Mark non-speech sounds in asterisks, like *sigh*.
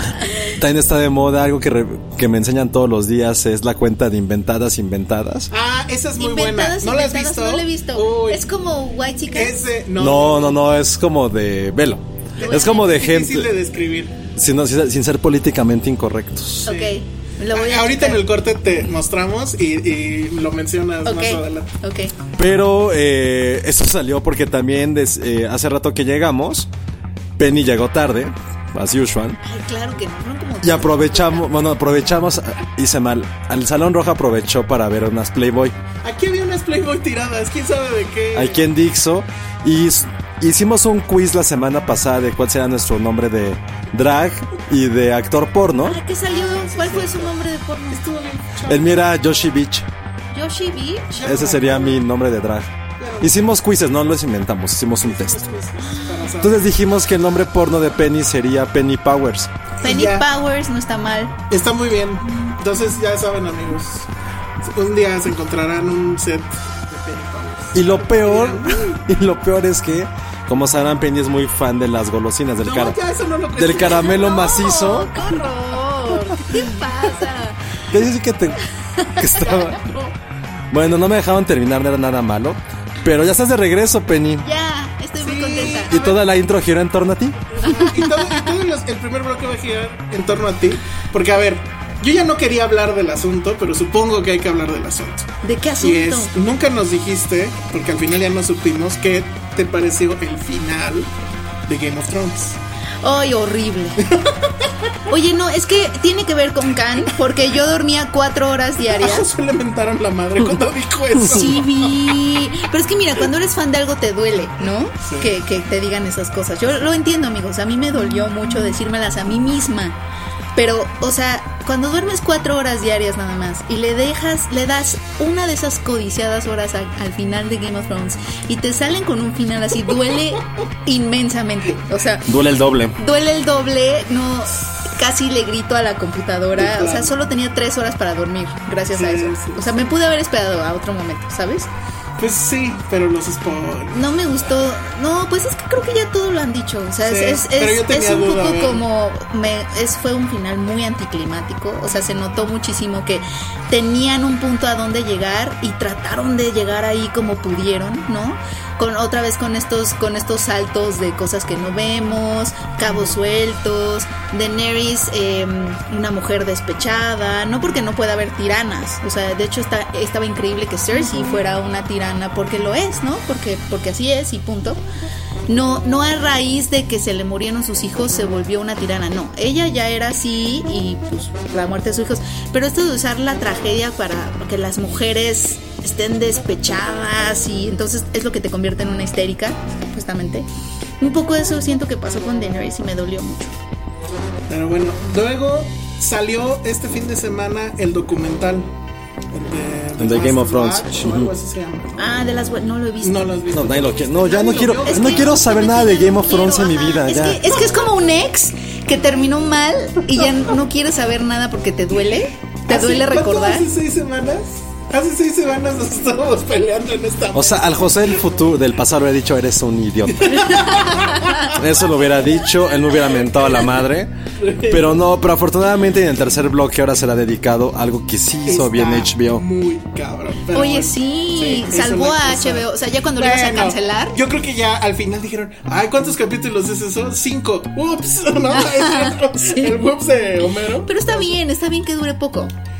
También está de moda algo que, re- que me enseñan todos los días, es la cuenta de inventadas, inventadas. ah, esa es muy Inventadas, buena. ¿No la has inventadas, visto? No la he visto. Uy, Es como White Chicken. ese, no. No, no, no, es como de velo. Es como de es difícil de gente, describir. sin, no, sin- sin ser políticamente incorrectos. Ok. Lo voy Ah, a Ahorita en el buscar. corte te mostramos y, y lo mencionas más Ok, adelante. ok. Pero eh, eso salió porque también des- eh, hace rato que llegamos, Penny llegó tarde, as usual, Ay, claro que no. fueron como- y aprovechamos, bueno, aprovechamos, ah, hice mal, al Salón Rojo aprovechó para ver unas Playboy Aquí había unas Playboy tiradas. ¿Quién sabe de qué? aquí en Dixo y s- hicimos un quiz la semana pasada de cuál será nuestro nombre de drag y de actor porno. ¿Para qué salió? ¿Cuál fue su nombre de porno? Estuvo bien. El mío era Yoshi Beach. Yoshi Beach. Ese sería mi nombre de drag. Hicimos quizzes, no los inventamos, hicimos un test. Entonces dijimos que el nombre porno de Penny sería Penny Powers. Penny Ya. Powers no está mal. Está muy bien. Entonces ya saben, amigos. Un día se encontrarán un set. Y lo peor, *laughs* y lo peor es que, como sabrán, Penny es muy fan de las golosinas, del, No, cara- ya eso no del lo cuestiones. caramelo No, macizo. Oh, ¡Qué horror! ¿Qué te pasa? Que yo sí que, te- que estaba. Bueno, no me dejaron terminar, no era nada malo. Pero ya estás de regreso, Penny. Ya, estoy muy contenta. Y toda la intro giró en torno a ti. Y todo, y todo los- el primer bloque va a girar en torno a ti. Porque, a ver, yo ya no quería hablar del asunto, pero supongo que hay que hablar del asunto. ¿De qué Y asunto? es, nunca nos dijiste, porque al final ya no supimos, qué te pareció el final de Game of Thrones. Ay, *laughs* horrible. Oye, no, es que tiene que ver con Can, porque yo dormía cuatro horas A *laughs* diarias. Josué le mentaron la madre cuando dijo eso. Sí, vi. Pero es que mira, cuando eres fan de algo te duele, ¿no? Que, que te digan esas cosas. Yo lo entiendo, amigos. A mí me dolió mucho decírmelas a mí misma. Pero, o sea, cuando duermes cuatro horas diarias nada más y le dejas, le das una de esas codiciadas horas a- al final de Game of Thrones y te salen con un final así, *laughs* duele inmensamente. O sea, Duele el doble. Duele el doble, no. Casi le grito a la computadora. O sea, solo tenía tres horas para dormir, gracias a Sí, eso. sí, O sea, me pude haber esperado a otro momento, ¿sabes? Pues sí, pero los spoilers. No me gustó. No, pues es que creo que ya todo lo han dicho. O sea, Sí, es, es- pero es- yo tenía es un duda, a ver. poco como. me- es, fue un final muy anticlimático. O sea, se notó muchísimo que tenían un punto a donde llegar y trataron de llegar ahí como pudieron, ¿no? Con, otra vez con estos, con estos saltos de cosas que no vemos, cabos sueltos, Daenerys, eh, una mujer despechada, no porque no pueda haber tiranas, o sea, de hecho está, estaba increíble que Cersei fuera una tirana porque lo es, ¿no? Porque, porque así es y punto. No, no a raíz de que se le murieron sus hijos se volvió una tirana, no. Ella ya era así y pues la muerte de sus hijos. Pero esto de usar la tragedia para que las mujeres estén despechadas y entonces es lo que te convierte en una histérica, justamente. Un poco eso siento que pasó con Daenerys y me dolió mucho. Pero bueno, luego salió este fin de semana el documental. El de, El de Last Game of Thrones. Batch, o algo así se llama. Ah, de las... we- No lo he visto. No lo has visto. No, nadie lo quiere. No, ya no Nadie quiero, lo vio. Es no que quiero saber nada de Game of quiero, Thrones en mi ajá. vida. Es, Ya. Que, es que es como un ex que terminó mal y ya no quieres saber nada porque te duele. Te Ah, Hace- duele ¿Ah, ¿cuánto? recordar. Hace seis semanas. Hace seis semanas nos estábamos peleando en esta. O sea, al José del futuro, del pasado, hubiera dicho, eres un idiota. Eso lo hubiera dicho, él no hubiera mentado a la madre. Pero no, pero afortunadamente en el tercer bloque ahora será dedicado a algo que sí hizo Está bien HBO. Muy cabrón. pero Oye, bueno, sí, eso salvó es a la cosa. HBO. O sea, ya cuando lo ibas a Bueno, cancelar. Yo creo que ya al final dijeron, ay, ¿cuántos capítulos es eso? Cinco. Ups, *laughs* *laughs* ¿no? Sí. El ups de Homero. Pero está bien, está bien que dure poco.